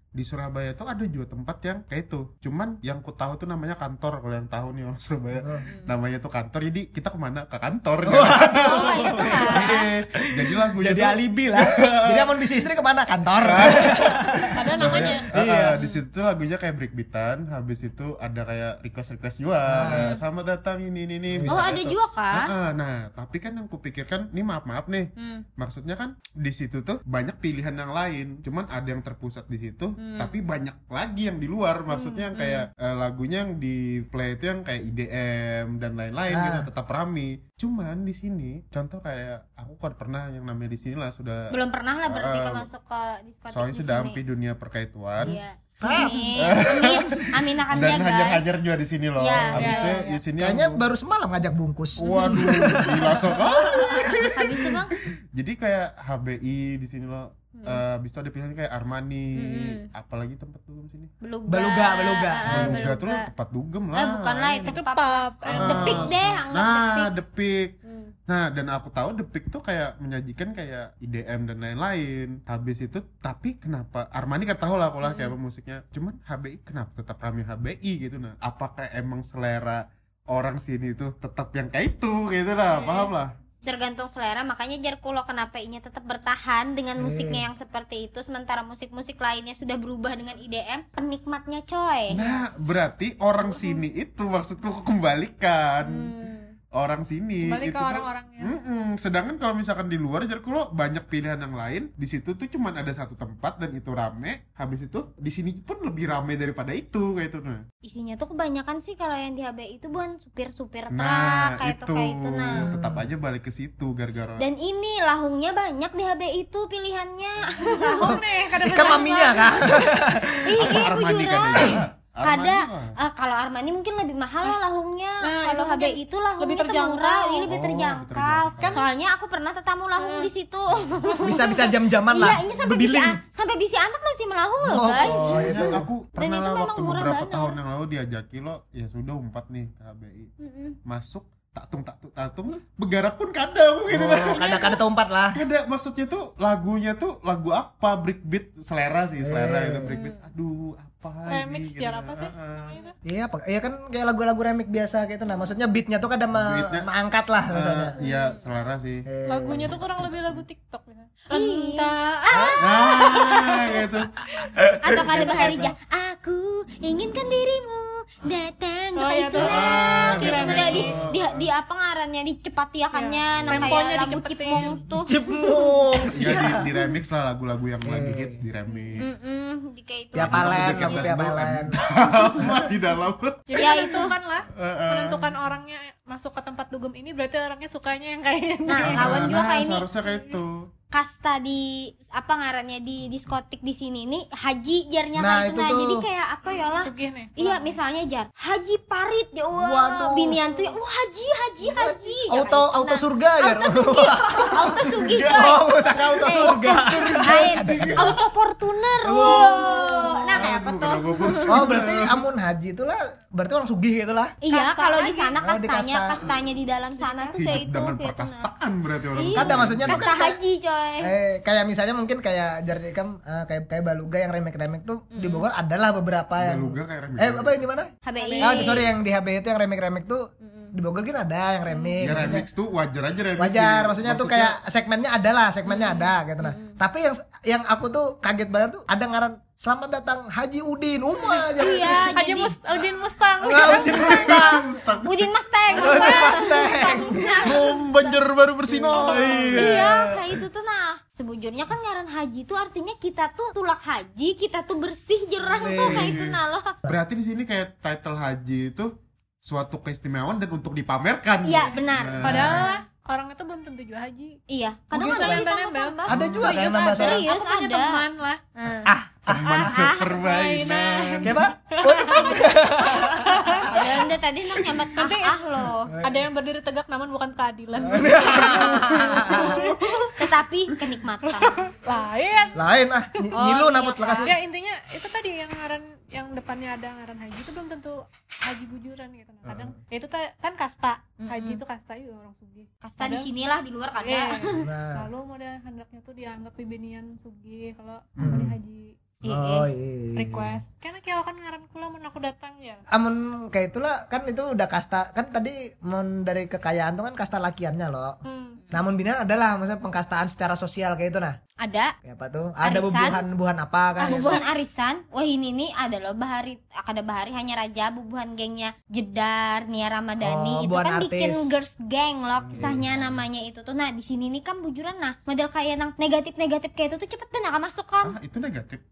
Di Surabaya tuh ada juga tempat yang kayak itu. Cuman yang ku tahu tuh namanya kantor kalau yang tahu nih orang Surabaya. Hmm. Oh. Namanya tuh kantor. Jadi kita kemana? Ke kantor. Oh, itu kan. Iya. Jadi lagunya Jadi tuh- alibi lah. Jadi amun bisa istri kemana kantor? Ada namanya. Ah, Iya. ah, di situ lagunya kayak breakbeatan, habis itu ada kayak request-request juga. kayak, Selamat datang ini ini ini Oh, ada tuh. juga Ah, kah? ah, nah, tapi kan yang kupikirkan, ini maaf-maaf nih. Hmm. Maksudnya kan di situ tuh banyak pilihan yang lain, cuman ada yang terpusat di situ, Hmm. tapi banyak lagi yang di luar. Maksudnya yang kayak eh, lagunya yang di play itu yang kayak IDM dan lain-lain Ah. gitu, tetap rame. Cuman di sini, contoh kayak aku kan pernah yang namanya di sini lah sudah Belum pernah lah berarti Ah, ke masuk ke diskotik soalnya di sudah sini. ampi dunia perkaituan. Iya. Amin. Amin. Amin akan dia, dan guys. hajar-hajar juga di sini loh. Iya, Habisnya iya, iya. di sini Kayaknya aku- baru semalam ngajak bungkus. Waduh, gila sekali. Habis itu, Eh, Bang. Jadi kayak HBI di sini loh. Hmm. Eh, habis itu ada pilihan kayak Armani, Mm-mm. apalagi tempat dugem sini. Beluga. Beluga, beluga. Ah, Ah, Beluga tuh lo beluga. tempat dugem lah. Eh, bukan lah itu Itu pub. pub. Eh, Ah, The Pick deh, anggap Nah, The The Pick. Hmm. Nah, dan aku tahu The Pick tuh kayak menyajikan kayak IDM dan lain-lain. Habis itu, tapi kenapa Armani kan tahu lah kalau kayak apa musiknya. Cuman HBI kenapa tetap rame HBI gitu nah. Apakah emang selera orang sini tuh tetap yang kayak itu gitu lah, Oke. paham lah. tergantung selera makanya jarkulo kenapa inya tetap bertahan Eh. dengan Hmm. musiknya yang seperti itu sementara musik-musik lainnya sudah berubah dengan IDM penikmatnya coy Nah, berarti orang sini itu maksudku kembalikan. Hmm. orang sini Kembali ke itu Gitu tuh- Hmm? orang-orangnya. Iya. Mm-mm. sedangkan kalau misalkan di luar jadi lo banyak pilihan yang lain di situ tuh cuman ada satu tempat dan itu rame habis itu di sini pun lebih rame daripada itu kayak itu nah isinya tuh kebanyakan sih kalau yang di HBI itu bukan supir-supir truk nah kayak itu itu kayak itu nah tetap aja balik ke situ gara-gara dan ini lahungnya banyak di HBI itu pilihannya Lahung nih kadang-kadang Ikan maminya kan. ih apa ibu Armani Jura. kan ya Armani Ada. lah. Eh, kalau Armani mungkin lebih mahal lah lahungnya Nah, itu kalau mungkin HBI itu lahungnya lebih tuh terjangkau. murah ini lebih Oh, terjangkau terjangkau. soalnya aku pernah tetamu lahung Hmm. di situ Bisa-bisa jam-jaman lah. iya ini sampai bisa berbiling. sampai bisa antek masih melahung loh Oh, guys oh, iya. Soalnya aku pernah itu lah memang waktu murah beberapa banget. tahun yang lalu diajaki lo ya sudah umpat nih ke HBI Mm-mm. masuk taktung taktung taktung bergerak pun kadang gitu lah. Oh, kadang-kadang tempat lah. Kada maksudnya tuh lagunya tuh lagu apa breakbeat selera sih selera Eh. itu breakbeat aduh apa Remix ini, sejarah gitu. apa sih Ah, ah. namanya itu? Iya, apa? Iya kan kayak lagu-lagu remix biasa gitu nah. Maksudnya beatnya Eh. tuh kadang me- Beatnya. mengangkat lah Ah, misalnya. iya selera sih Eh, Lagunya tuh kurang lebih lagu TikTok gitu. Ih. Ah, Entah Ah. nah gitu atau kata Baharija aku inginkan dirimu datang ke Oh, iya, itu tuh. lah Ah, gitu keren, Maksudnya di, keren. di di apa ngarannya dicepatiakannya Iya. nah Temponya kayak lagu dicepetin. Chipmunks tuh Cipmung. jadi Iya, di remix lah lagu-lagu yang lagi Eh. hits di remix Mm-mm, di kayak gitu. itu Ya palen, Jakarta lagu ya itu palen. apa di dalam Jadi Ya, itu. menentukan lah Ah, ah. menentukan orangnya masuk ke tempat dugem ini berarti orangnya sukanya yang kayak nah lawan juga Nah, kayak ini seharusnya kayak itu kasta di apa ngarannya di diskotik di sini nih haji jarnya Nah, kayak itu, itu nah tuh. jadi kayak apa ya lah sugih nih. Iya, misalnya jar Haji Parit ya wah, Waduh. Iya. binian tuh ya, wah Haji Haji Haji. Ya, Auto kayak auto gitu. surga ya. Auto Sugi, Auto Sugi coy. Oh, gua sangka auto surga. Lain, Auto Fortuner. Wow. Wow. Nah, kayak apa Aduh, tuh? kenapa gua bosan? Oh, berarti amun haji itulah berarti orang sugih gitu lah. Iya, Kasta kalau di lagi. sana Oh, di kastanya, kasta. kastanya di dalam sana tuh hidup kayak itu, dengan kayak itu. nah. perkastaan berarti orang Iya. Kada maksudnya tuh Kasta kayak- Haji coy. Eh, kayak misalnya mungkin kayak Jardi Kam eh, kayak kayak Baluga yang remake-remake tuh di Bogor adalah beberapa yang Beluga kayak remix Eh, apa yang di mana? HBI. Ah, di- sorry yang di HB itu yang remake-remake tuh Mm-mm. di Bogor kan ada yang remake. ya maksudnya. remix tuh wajar aja remix Wajar, sih. maksudnya, tuh kayak segmennya ada lah, segmennya ada gitu nah. Tapi yang yang aku tuh kaget banget tuh ada ngaran Selamat datang Haji Udin, Uma aja. Iya, Haji jadi Mus Udin Mustang. Gitu. Nggak, Udin Mustang. Udin Mustang. Udin Mustang. Bom banjir baru bersinar. Iya, kayak itu tuh nah. Sebujurnya kan ngaran haji tuh artinya kita tuh tulak haji, kita tuh bersih jerang tuh kayak itu nah loh. Berarti di sini kayak title haji itu suatu keistimewaan dan untuk dipamerkan. Iya, benar. Nah, Padahal orang itu belum tentu juga haji. Iya, kadang Mungkin ada saya ditambah-tambah. Ada juga kan Serius nambah ada. seorang. Serius Aku punya ada. teman lah. Hmm. teman Ah, ah, sepermainan. Kayak apa? Ya udah tadi nang nyambat ah, ah ya. loh. Ada yang berdiri tegak namun bukan keadilan. Tetapi kenikmatan. Lain. Lain ah, ny- Oh, nyilu iya, naput makasih. Ya intinya itu tadi yang ngaran yang depannya ada ngaran haji itu belum tentu haji bujuran gitu. Nah, kadang ya itu ta- kan kasta. Haji Mm-mm. itu kasta juga orang sugih. Kasta di Hmm. sinilah di luar Iya. kada. Nah. Lalu model hendaknya tuh dianggap bibinian sugih kalau Mm. mau haji Oh, iya. request. Karena kiau kan ngaran kula mun aku datang ya. Amun kayak itulah kan itu udah kasta kan tadi mun dari kekayaan tuh kan kasta lakiannya loh. Nah, Hmm. Namun binaan adalah maksudnya pengkastaan secara sosial kayak itu nah. Ada Kayak apa tuh? Ada Arisan. bubuhan-bubuhan apa kan? bubuhan arisan. Wah, ini nih ada loh bahari ada bahari hanya raja bubuhan gengnya Jedar, Oh, Nia Ramadhani itu bubuhan kan artis. bikin girls gang loh kisahnya namanya itu tuh. Nah, di sini nih kan bujuran nah model kayak yang negatif-negatif kayak itu tuh cepet benar masuk kan. Ah, itu negatif.